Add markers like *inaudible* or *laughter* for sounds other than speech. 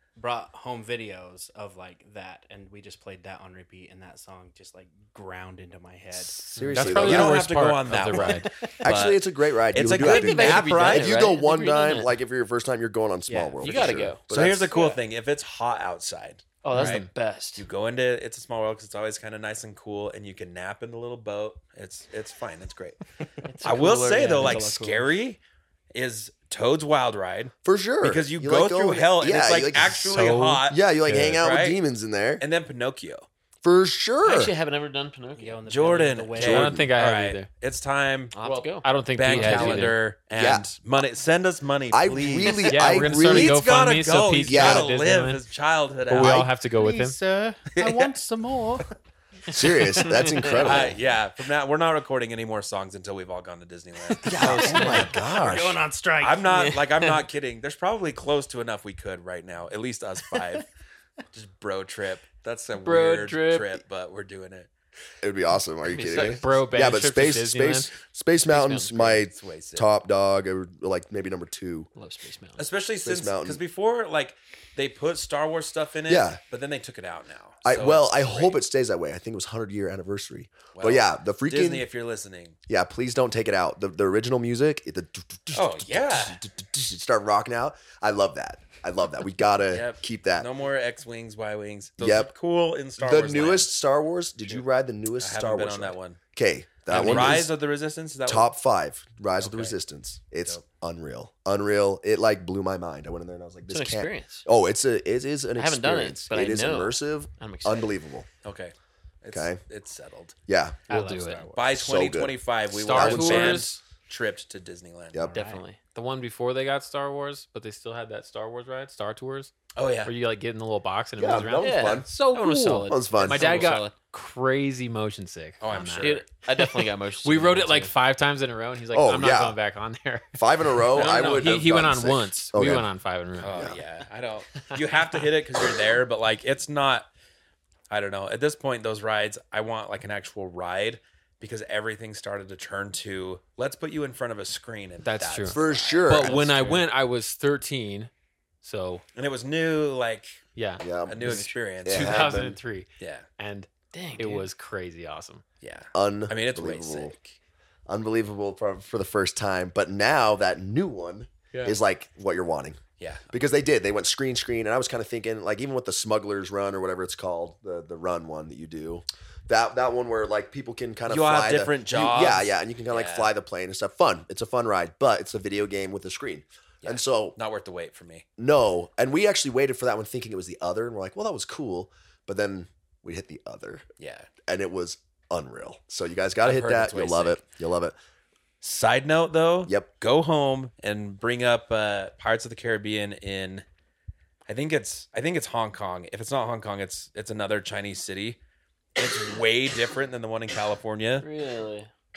brought home videos of like that, and we just played that on repeat, and that song just like ground into my head. Seriously, That's though. probably You the don't have worst to go part on of that the *laughs* one. ride. but- Actually, it's a great ride. It's You a do good have to thing do they it. have Happy you done Ride, it, If you right? go I think one we've done time, it. like if you're your first time, you're going on Small Yeah, World. you for gotta sure. go. But So here's the that's- cool yeah. thing: if it's hot outside, Oh, that's the Right. best. you go into it's a small world because it's always kind of nice and cool, and you can nap in the little boat. It's it's fine. It's great. It's I will cooler, say yeah, though, it's like a lot cooler. scary is Toad's Wild Ride for sure because you, go like, through and- hell and yeah, it's you, like, actually so- hot. yeah, you like good, hang out right? with demons in there And then Pinocchio. for I sure. actually haven't ever done Pinocchio. in the belly of Jordan. the whale. Jordan. I don't think I have All right, either. It's time. I'll have to go. I don't think Bank Pete has either. calendar and Yeah. money. Send us money, I please. really, *laughs* Yeah, I we're gonna start really, a Pete's gotta GoFundMe, so go. Pete's He's Yeah. gotta at live Disneyland. his childhood But out. we all have to go with him. sir. *laughs* I want some more. serious. That's incredible. *laughs* Uh, yeah, from now we're not recording any more songs until we've all gone to Disneyland. Yeah, oh my gosh. Going on strike. I'm not like I'm *laughs* not kidding. There's probably close to enough we could right now, at least us *laughs* five. Just bro trip. That's a Bro weird trip. trip. but we're doing it. It would be awesome. Are you It's kidding me? like bro band Yeah, but trip to space, space, Disneyland. space mountains. My It's way sick. top dog, or like maybe number two. *laughs* Love Space Mountain. Especially Space since Mountain. because before like they put Star Wars stuff in it, Yeah. but then they took it out now. I So well, it's I great. hope it stays that way. I think it was hundred year anniversary. Well, but yeah, the freaking Disney, if you're listening, yeah, please don't take it out. The the original music, it- the Oh, yeah. start rocking out. I love that. I love that. We gotta Yep. keep that. no more X wings, Y wings. Those Yep. are cool in Star the Wars. land. newest Star Wars. Did you ride the I newest haven't Star been Wars? on that one. Okay, that And one Rise is of the Resistance is that one? top five. Rise of the Okay. Resistance. It's Dope. unreal, unreal. It like blew my mind. I went in there and I was like, It's this an can't. experience. Oh, it's a it is an I haven't done it, experience. but I is know. immersive, I'm excited. unbelievable. Okay. It's, Okay. It's settled. Yeah, We'll love do Star it. Wars. By So good. 2025, we Star That will one's Tours, have banned tripped to Disneyland. Yep. definitely. The one before they got Star Wars, but they still had that Star Wars ride, Star Tours, Oh yeah. where you like get in the little box and it Yeah, moves that around. was Yeah. fun. So That one was cool. solid. That was fun. My dad was got solid. crazy motion sick. Oh, I'm on sure. that. Dude, I definitely got motion. *laughs* We sick rode on it like too. five times in a row, and he's like, Oh, "I'm not yeah. going back on there." Five in a *laughs* row. No, I no, would. He, have he went gotten on sick. once. Oh, we yeah. went on five in a row. Oh yeah. I don't. You have to hit it because you're there, but like it's not. I don't know. At this point, those rides, I want like an actual ride because everything started to turn to let's put you in front of a screen and That's true. for sure. But when I went, I was 13, so And it was new, like yeah, *laughs* yeah, a new experience. It happened. 2003, Yeah. and Dang, it dude. was crazy awesome. Yeah. unbelievable. I mean, it's way sick. unbelievable for, for the first time. But now that new one Yeah. is like what you're wanting Yeah. because they did. They went screen screen, and I was kind of thinking like even with the Smuggler's Run or whatever it's called, the the run one that you do. That, that one where like people can kind of You all have fly the- different you- yeah, jobs. yeah, and you can kind of like Yeah. fly the plane and stuff. Fun. It's a fun ride, but it's a video game with a screen. Yeah. And so Not worth the wait for me. no, and we actually waited for that one thinking it was the other, and we're like, well, that was cool, but then we hit the other, Yeah. and it was unreal. So you guys got to I've hit heard that. it's way You'll love sick. it. You'll love it. Side note though, Yep. go home and bring up uh, Pirates of the Caribbean in I think it's I think it's Hong Kong. If it's not Hong Kong, it's it's another Chinese city. It's way different than the one in California. really.